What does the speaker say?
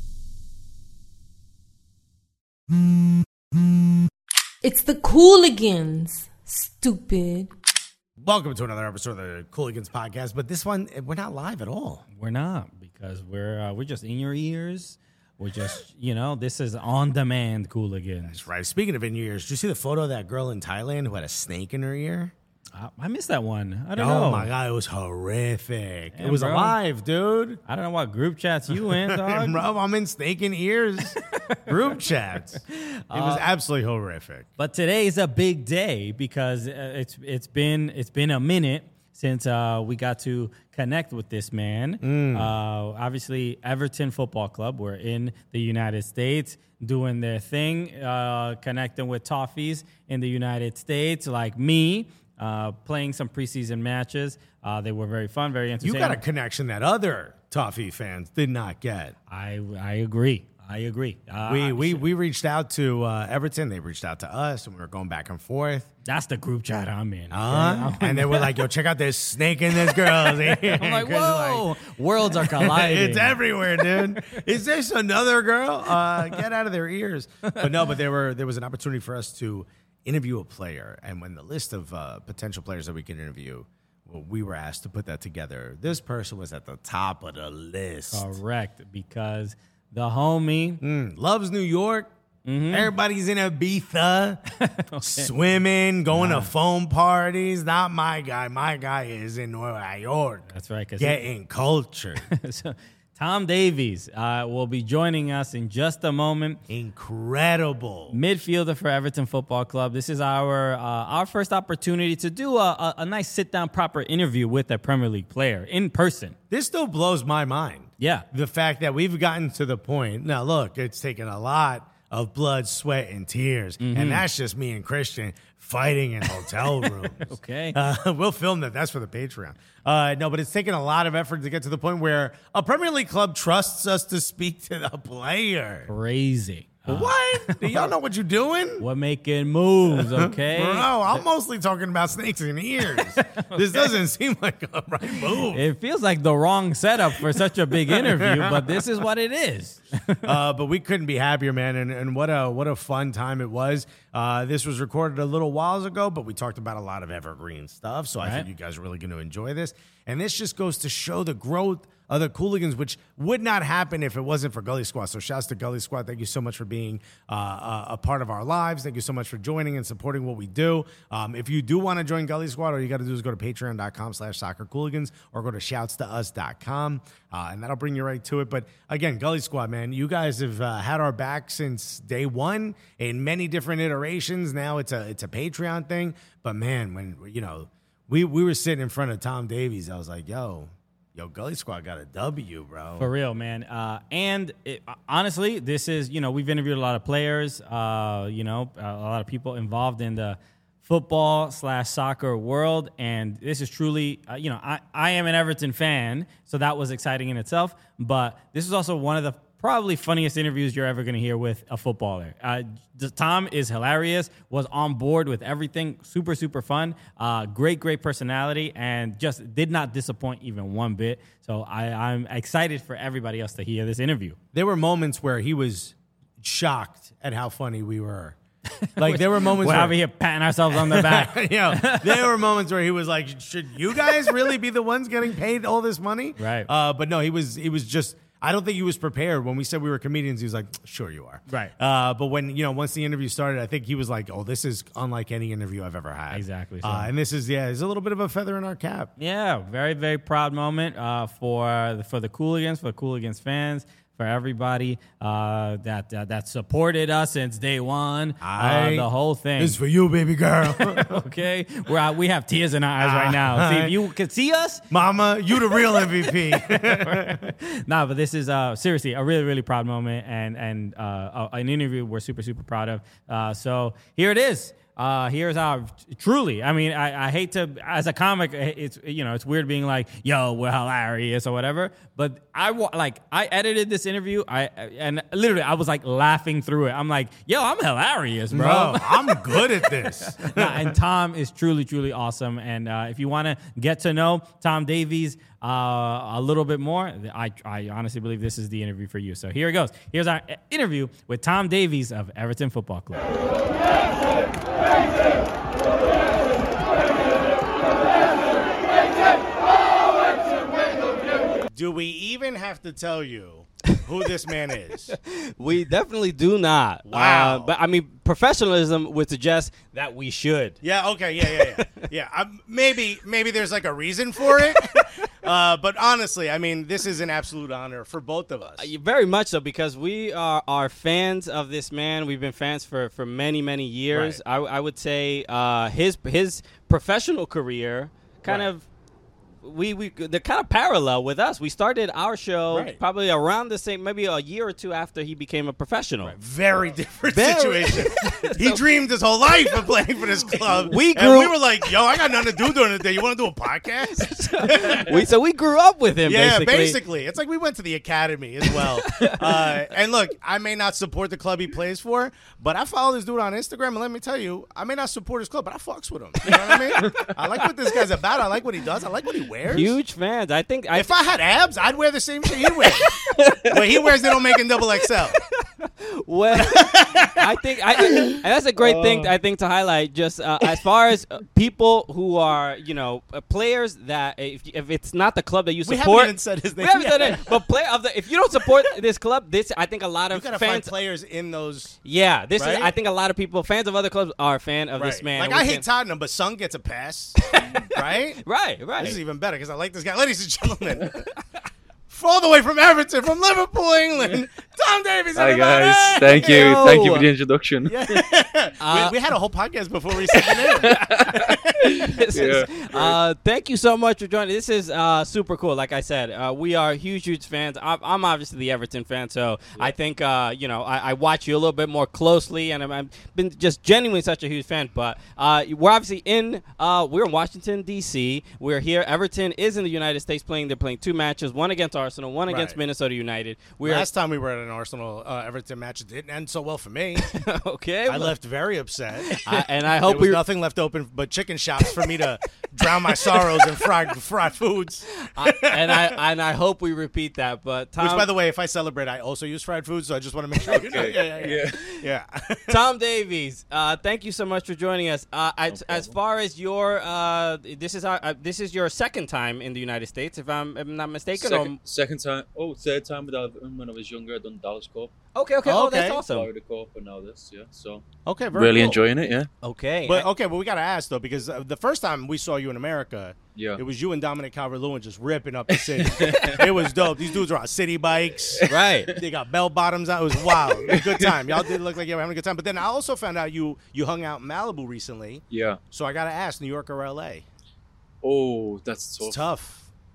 It's the Cooligans, stupid. Welcome to another episode of the Cooligans podcast. But this one, eh, we're not live at all. We're not because we're uh, we're just in your ears. We're just you know this is on demand cool again. That's right. Speaking of in your ears, did you see the photo of that girl in Thailand who had a snake in her ear? I, I missed that one. I Oh don't know. my god, it was horrific. Yeah, it was bro. alive, dude. I don't know what group chats you in, dog. Bro, I'm in snake in ears group chats. It was absolutely horrific. but today is a big day because uh, it's it's been it's been a minute since uh, we got to connect with this man. Uh, obviously, Everton Football Club. We're in the United States doing their thing, uh, connecting with toffees in the United States, like me. Uh, playing some preseason matches. Uh, they were very fun, very You entertaining. got a connection that other Toffee fans did not get. I I agree. I agree. Uh, We we we reached out to uh, Everton. They reached out to us, and we were going back and forth. that's the group chat I'm in. Uh, and they were like, "Yo, check out this snake in this girl's ear." I'm like, 'Cause, like, whoa, worlds are colliding. It's everywhere, dude. Is this another girl? Uh, get out of their ears. But no, but there were there was an opportunity for us to interview a player, and when the list of uh, potential players that we could interview, well, we were asked to put that together. This person was at the top of the list. Correct, because the homie, Mm, loves New York. Mm-hmm. Everybody's in Ibiza, swimming, going to foam parties. Not my guy. My guy is in New York. that's right, because Getting culture. Tom Davies uh, will be joining us in just a moment. Incredible. midfielder for Everton Football Club. This is our uh, our first opportunity to do a, a, a nice sit down, proper interview with a Premier League player in person. This still blows my mind. Yeah, The fact that we've gotten to the point. Now, look, it's taken a lot of blood, sweat, and tears. Mm-hmm. And that's just me and Christian fighting in hotel rooms. Okay. Uh, we'll film that. That's for the Patreon. Uh, no, but it's taken a lot of effort to get to the point where a Premier League club trusts us to speak to the player. crazy. Uh, What? Do y'all know what you're doing? we're making moves, okay? Bro, I'm mostly talking about snakes and ears. This doesn't seem like a right move. It feels like the wrong setup for such a big interview, but this is what it is. uh, but we couldn't be happier, man. And, and what a what a fun time it was. Uh, this was recorded a little whiles ago, but we talked about a lot of evergreen stuff. So I Right. think you guys are really going to enjoy this. And this just goes to show the growth of the Cooligans, which would not happen if it wasn't for Gully Squad. So shouts to Gully Squad. Thank you so much for being uh, a- a part of our lives. Thank you so much for joining and supporting what we do. Um, if you do want to join Gully Squad, all you got to do is go to patreon.com slash soccer cooligans or go to shoutstous.com. Uh, and that'll bring you right to it. But again, Gully Squad, man, you guys have uh, had our back since day one in many different iterations. Now it's a it's a Patreon thing. But man, when you know we we were sitting in front of Tom Davies, I was like, yo, yo, Gully Squad got a W, bro. For real, man. Uh, and it, honestly, this is, you know, we've interviewed a lot of players, uh, you know, a lot of people involved in the football slash soccer world. And this is truly, uh, you know, I, I am an Everton fan, so that was exciting in itself. But this is also one of the probably funniest interviews you're ever going to hear with a footballer. Uh, j- Tom is hilarious, was on board with everything, super, super fun, uh, great, great personality, and just did not disappoint even one bit. So I, I'm excited for everybody else to hear this interview. there were moments where he was shocked at how funny we were. Like there were moments We're where over here patting ourselves on the back. you know, there were moments where he was like, "Should you guys really be the ones getting paid all this money?" Right. Uh, but no, he was. He was just. I don't think he was prepared when we said we were comedians. He was like, "Sure, you are." Right. Uh, but when you know, once the interview started, I think he was like, "Oh, this is unlike any interview I've ever had." Exactly, so- Uh, and this is yeah, it's a little bit of a feather in our cap. Yeah, very very proud moment uh, for the, for the Cooligans, for Cooligans fans, for everybody uh, that, that that supported us since day one. I- uh, the whole thing. It's for you, baby girl, okay, we're out, we have tears in our eyes right now. See if you could see us. Mama. You the real MVP. Nah, but this is uh, seriously a really really proud moment and and uh, a- an interview we're super super proud of. Uh, so here it is. Uh, Uh, here's how truly. I mean, I, I hate to as a comic. eh, It's you know, it's weird being like, "Yo, we're hilarious" or whatever. But I wa- like I edited this interview. I and literally I was like laughing through it. I'm like, "Yo, I'm hilarious, bro." Bro, I'm good at this. Nah, and Tom is truly, truly awesome. And uh, if you want to get to know Tom Davies uh, a little bit more, I, I honestly believe this is the interview for you. So here it goes. Here's our uh, interview with Tom Davies of Everton Football Club. Do we even have to tell you who this man is? We definitely do not. Uh, Wow. but I mean, professionalism would suggest that we should. Yeah. Okay. Yeah. Yeah. Yeah. yeah. I'm, maybe maybe there's like a reason for it. Uh, but honestly, I mean, this is an absolute honor for both of us. Very much so, because we are, are fans of this man. We've been fans for, for many, many years. I, I would say uh, his his professional career kind Right. of we, we they're kind of parallel with us. We started our show Right. probably around the same, maybe a year or two after he became a professional. Very different Very- situation. he dreamed his whole life of playing for this club. We and we grew- were like, "Yo, I got nothing to do during the day. You want to do a podcast?" we, so we grew up with him. yeah, basically. basically. it's like we went to the academy as well. uh, and look, I may not support the club he plays for, but I follow this dude on Instagram, and let me tell you, I may not support his club, but I fucks with him. You know what I mean? I like what this guy's about. I like what he does. I like what he wears. Huge fans. I think. I, If I had abs, I'd wear the same shit he wears. but he wears they don't make in double XL. Well, I think I, and that's a great thing. Oh. I think to highlight just uh, as far as uh, people who are you know uh, players that if, if it's not the club that you We haven't support, even said his we name haven't said yet. it. But player of the if you don't support this club, this I think a lot You of gotta find fans. players in those. yeah, this is Right? I think a lot of people fans of other clubs are a fan of this Right. man. Like We I can- hate Tottenham, but Sung gets a pass, right? Right, right. This is even better because I like this guy, ladies and gentlemen. f- All the way from Everton, from Liverpool, England, Tom Davies. Hi everybody! guys, thank you, Yo. thank you for the introduction. Uh, we, we had a whole podcast before we said the name. This is- Yeah. uh, thank you so much for joining. This is uh, super cool. Like I said, uh, we are huge, huge fans. I'm, I'm obviously the Everton fan, so I think uh, you know I, I watch you a little bit more closely, and I'm, I've been just genuinely such a huge fan. But uh, we're obviously in uh, we're in Washington D.C. We're here. Everton is in the United States playing. They're playing two matches: one against Arsenal, one against Right. Minnesota United. We're Last time we were at an Arsenal uh, Everton match, it didn't end so well for me. okay. I left very upset. I- and I There hope was we nothing left open but chicken shops for me to drown my sorrows in fried, fried foods. I, and I and I hope we repeat that. But Tom, Which, by the way, if I celebrate, I also use fried food, so I just want to make sure. You know. Yeah, yeah, yeah. Yeah. Tom Davies, uh, thank you so much for joining us. Uh, as, as far as your uh, this is our, uh, this is your second time in the United States, if I'm, if I'm not mistaken. Second, second time, oh, third time with Everton. When I was younger, I done Dallas Cup, Or, okay, okay, oh, Okay. that's awesome. Florida Cup, and now this. Yeah, so okay, very really cool. enjoying it. Yeah, Okay, uh, But okay, but we gotta ask though because uh, the first time we saw you in America, Yeah. it was you and Dominic Calvert-Lewin just ripping up the city. it was dope. These dudes were on city bikes. right, They got bell bottoms out. It was wild. It was a good time. Y'all did look like you were having a good time. But then I also found out you you hung out in Malibu recently. yeah. So I gotta ask, New York or LA? Oh, that's It's tough. tough.